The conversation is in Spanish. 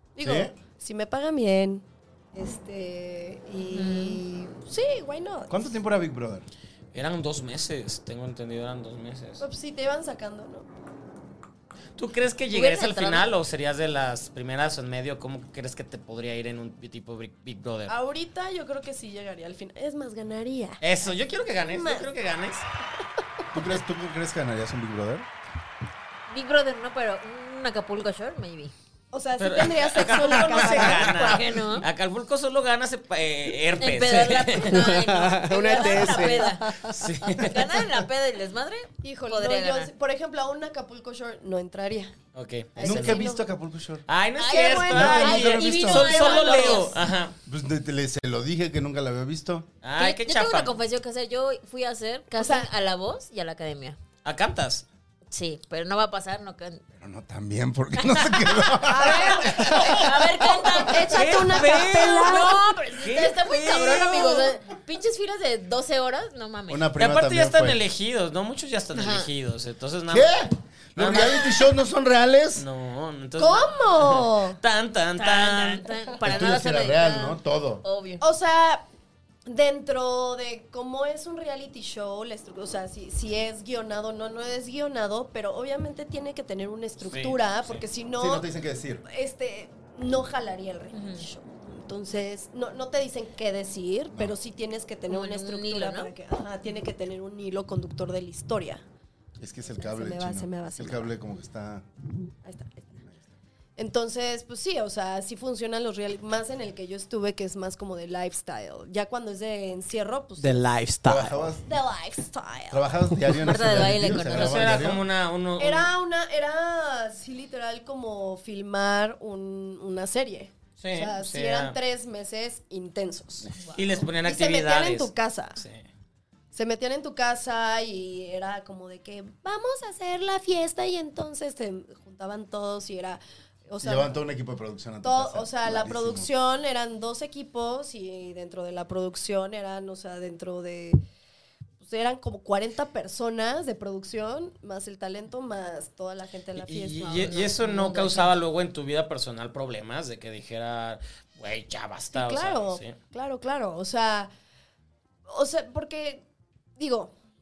Digo, ¿Sí? si me pagan bien, este, y... Sí, why not? ¿Cuánto tiempo era Big Brother? Eran dos meses, tengo entendido, eran dos meses. Pues, si te iban sacando, ¿no? ¿Tú crees que llegarías al entrado. final o serías de las primeras en medio? ¿Cómo crees que te podría ir en un tipo Big, Big Brother? Ah. Ahorita yo creo que sí llegaría al final. Es más, ganaría. Eso, yo quiero que ganes, yo quiero que ganes. ¿Tú crees, ¿Tú crees que ganarías un Big Brother? Big Brother no, pero un Acapulco Shore, maybe. O sea, sí Pero- tendría sexo en la No se cámara. gana. ¿Por qué no? Acapulco solo gana se- eh, Empedar la herpes. Ay, no. Una Ganar en la ETS. peda. Sí. Ganar en la peda y el desmadre. Híjole, podría no, yo, ganar. por ejemplo, a un Acapulco Shore no entraría. Ok. Nunca he visto Acapulco Shore. Ay, no es Ay, cierto. bueno, ay, ay, nunca lo he y visto. Sol- Ay, solo bueno, Leo. Dios. Ajá. Pues de- te- le- se lo dije que nunca la había visto. Ay, yo, qué yo tengo chafa. una confesión que hacer. Yo fui a hacer casting a la voz y a la academia. ¿A Ah, cantas? Sí, pero no va a pasar, no can... Pero no tan bien, porque no se quedó. A ver, a ver, canta, ¡Qué échate una feo! capela. No, pero ¡Qué está muy feo! cabrón, amigos. O sea, pinches filas de 12 horas, no mames. Una Y prima aparte ya también están fue. elegidos, ¿no? Muchos ya están elegidos. Entonces nada. ¿Qué? ¿Los Nada más- reality shows no son reales? No, entonces. ¿Cómo? Tan, tan, Tan, tan. tan, tan. El Para tuyo nada sí era suena- real, Oh, ah, ¿no? Todo. Obvio. O sea, dentro de cómo es un reality show, la estru- o sea, si, si es guionado o no, no es guionado, pero obviamente tiene que tener una estructura, sí. porque si Sí, no te dicen qué decir. este, no jalaría el reality show. Entonces, no, no te dicen qué decir, pero sí tienes que tener Como una en un estructura hilo, ¿no? para que, ajá, tiene que tener un hilo conductor de la historia. Es que es el cable. Se me va, chino. se me va, se el me va. cable como que está. Ahí está, ahí está. Entonces, pues sí, o sea, sí funcionan los real más en el que yo estuve, que es más como de lifestyle. Ya cuando es de encierro, pues The de lifestyle. Trabajabas, lifestyle. trabajabas diario en Marta ese de baile reality, con o sea, Eso nosotros. grababas era diario. como una. uno- un- Era una, era sí literal como filmar un- una serie. Sí, o sea, sí, sí eran era- tres meses intensos. Y les ponían Y se metían actividades. en tu casa. Sí. Se metían en tu casa y era como de que vamos a hacer la fiesta y entonces se juntaban todos y era, o sea, Llevaban todo un equipo de producción a tu todo- casa. o sea, la Clarísimo. producción eran dos equipos y dentro de la producción eran, o sea, dentro de pues, eran como 40 personas de producción, más el talento, más toda la gente de la Y, y- fiesta. y- y eso no causaba luego en tu vida personal problemas de que dijera, güey, ya basta. o sea, claro, sí. claro, claro. O sea, o sea, porque digo,